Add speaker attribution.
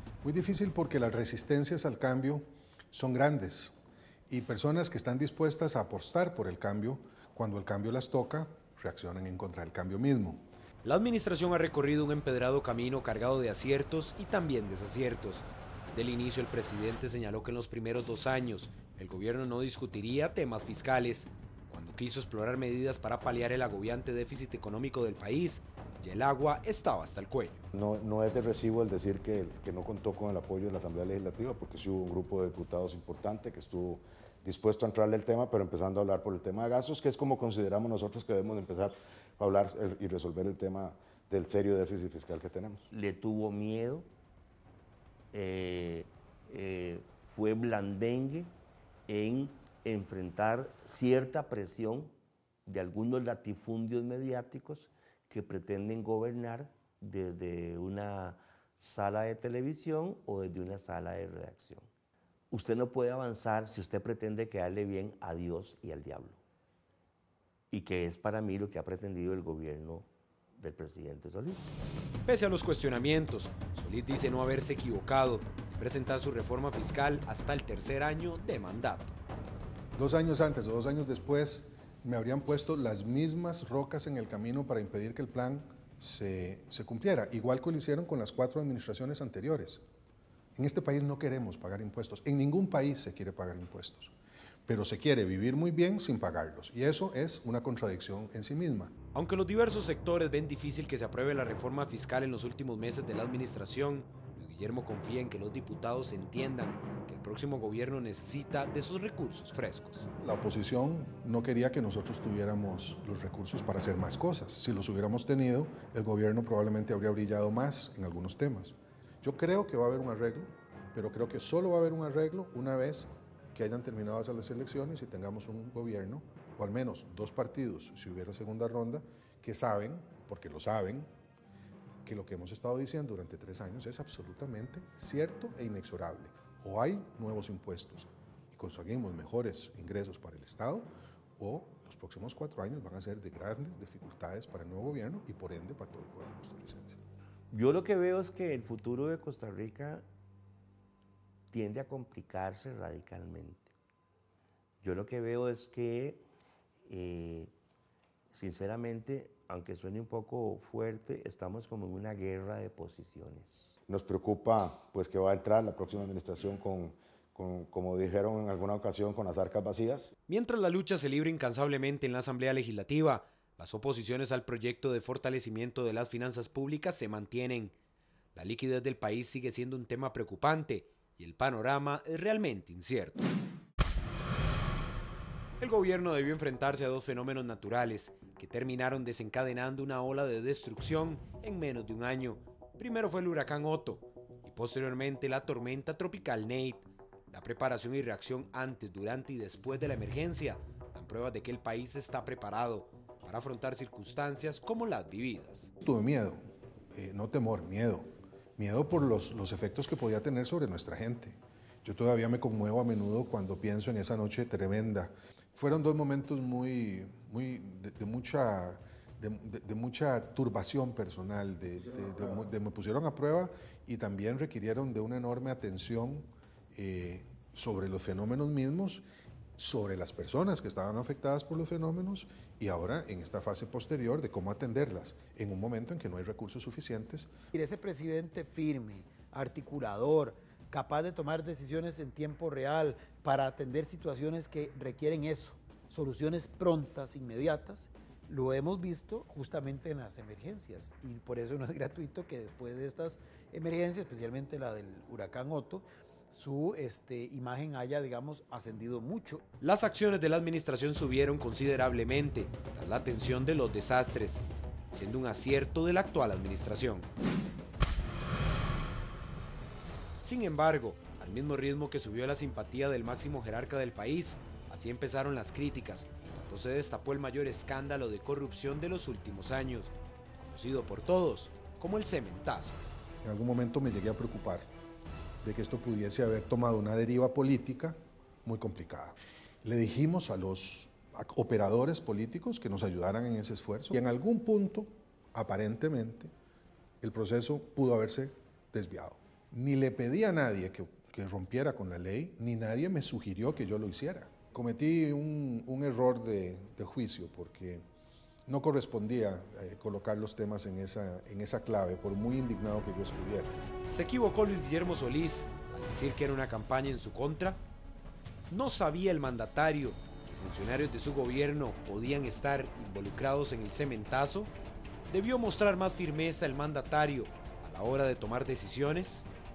Speaker 1: Muy difícil porque las resistencias al cambio son grandes y personas que están dispuestas a apostar por el cambio, cuando el cambio las toca, reaccionan en contra del cambio mismo.
Speaker 2: La administración ha recorrido un empedrado camino cargado de aciertos y también desaciertos. Del inicio el presidente señaló que en los primeros dos años el gobierno no discutiría temas fiscales. Cuando quiso explorar medidas para paliar el agobiante déficit económico del país, y el agua estaba hasta el cuello.
Speaker 3: No, es de recibo el decir que, no contó con el apoyo de la Asamblea Legislativa, porque sí hubo un grupo de diputados importante que estuvo dispuesto a entrarle el tema, pero empezando a hablar por el tema de gastos, que es como consideramos nosotros que debemos empezar a hablar y resolver el tema del serio déficit fiscal que tenemos.
Speaker 4: Le tuvo miedo, eh, eh, fue blandengue en enfrentar cierta presión de algunos latifundios mediáticos que pretenden gobernar desde una sala de televisión o desde una sala de redacción. Usted no puede avanzar si usted pretende quedarle bien a Dios y al diablo. Y que es para mí lo que ha pretendido el gobierno del presidente Solís.
Speaker 2: Pese a los cuestionamientos, Solís dice no haberse equivocado de presentar su reforma fiscal hasta el tercer año de mandato.
Speaker 1: Dos años antes o dos años después me habrían puesto las mismas rocas en el camino para impedir que el plan se, se cumpliera, igual que lo hicieron con las cuatro administraciones anteriores. En este país no queremos pagar impuestos. En ningún país se quiere pagar impuestos. Pero se quiere vivir muy bien sin pagarlos. Y eso es una contradicción en sí misma.
Speaker 2: Aunque los diversos sectores ven difícil que se apruebe la reforma fiscal en los últimos meses de la administración, Guillermo confía en que los diputados entiendan que el próximo gobierno necesita de sus recursos frescos.
Speaker 1: La oposición no quería que nosotros tuviéramos los recursos para hacer más cosas. Si los hubiéramos tenido, el gobierno probablemente habría brillado más en algunos temas. Yo creo que va a haber un arreglo, pero creo que solo va a haber un arreglo una vez que hayan terminado las elecciones y tengamos un gobierno, o al menos dos partidos, si hubiera segunda ronda, que saben, porque lo saben, que lo que hemos estado diciendo durante tres años es absolutamente cierto e inexorable. O hay nuevos impuestos y conseguimos mejores ingresos para el Estado, o los próximos cuatro años van a ser de grandes dificultades para el nuevo gobierno y por ende para todo el pueblo costarricense.
Speaker 4: Yo lo que veo es que el futuro de Costa Rica tiende a complicarse radicalmente. Yo lo que veo es que, eh, sinceramente, aunque suene un poco fuerte, estamos como en una guerra de posiciones.
Speaker 3: Nos preocupa pues, que va a entrar la próxima administración con, con, como dijeron en alguna ocasión, con las arcas vacías.
Speaker 2: Mientras la lucha se libra incansablemente en la Asamblea Legislativa, las oposiciones al proyecto de fortalecimiento de las finanzas públicas se mantienen. La liquidez del país sigue siendo un tema preocupante y el panorama es realmente incierto. El gobierno debió enfrentarse a dos fenómenos naturales que terminaron desencadenando una ola de destrucción en menos de un año. Primero fue el huracán Otto y posteriormente la tormenta tropical Nate. La preparación y reacción antes, durante y después de la emergencia dan pruebas de que el país está preparado para afrontar circunstancias como las vividas.
Speaker 1: Tuve miedo, eh, no temor, miedo. Miedo por los, los efectos que podía tener sobre nuestra gente. Yo todavía me conmuevo a menudo cuando pienso en esa noche tremenda. Fueron dos momentos muy, muy de, mucha, de, mucha turbación personal, de, me pusieron a prueba y también requirieron de una enorme atención eh, sobre los fenómenos mismos sobre las personas que estaban afectadas por los fenómenos y ahora en esta fase posterior de cómo atenderlas en un momento en que no hay recursos suficientes.
Speaker 5: Ese presidente firme, articulador, capaz de tomar decisiones en tiempo real para atender situaciones que requieren eso, soluciones prontas, inmediatas, lo hemos visto justamente en las emergencias y por eso no es gratuito que después de estas emergencias, especialmente la del huracán Otto, su este, imagen haya, digamos, ascendido mucho.
Speaker 2: Las acciones de la administración subieron considerablemente tras la atención de los desastres, siendo un acierto de la actual administración. Sin embargo, al mismo ritmo que subió la simpatía del máximo jerarca del país, así empezaron las críticas, cuando se destapó el mayor escándalo de corrupción de los últimos años, conocido por todos como el cementazo.
Speaker 1: En algún momento me llegué a preocupar de que esto pudiese haber tomado una deriva política muy complicada. Le dijimos a los operadores políticos que nos ayudaran en ese esfuerzo y en algún punto, aparentemente, el proceso pudo haberse desviado. Ni le pedí a nadie que, rompiera con la ley, ni nadie me sugirió que yo lo hiciera. Cometí un, error de, juicio porque no correspondía eh, colocar los temas en esa, en esa clave, por muy indignado que yo estuviera.
Speaker 2: Se equivocó Luis Guillermo Solís al decir que era una campaña en su contra. No sabía el mandatario que funcionarios de su gobierno podían estar involucrados en el cementazo. Debió mostrar más firmeza el mandatario a la hora de tomar decisiones.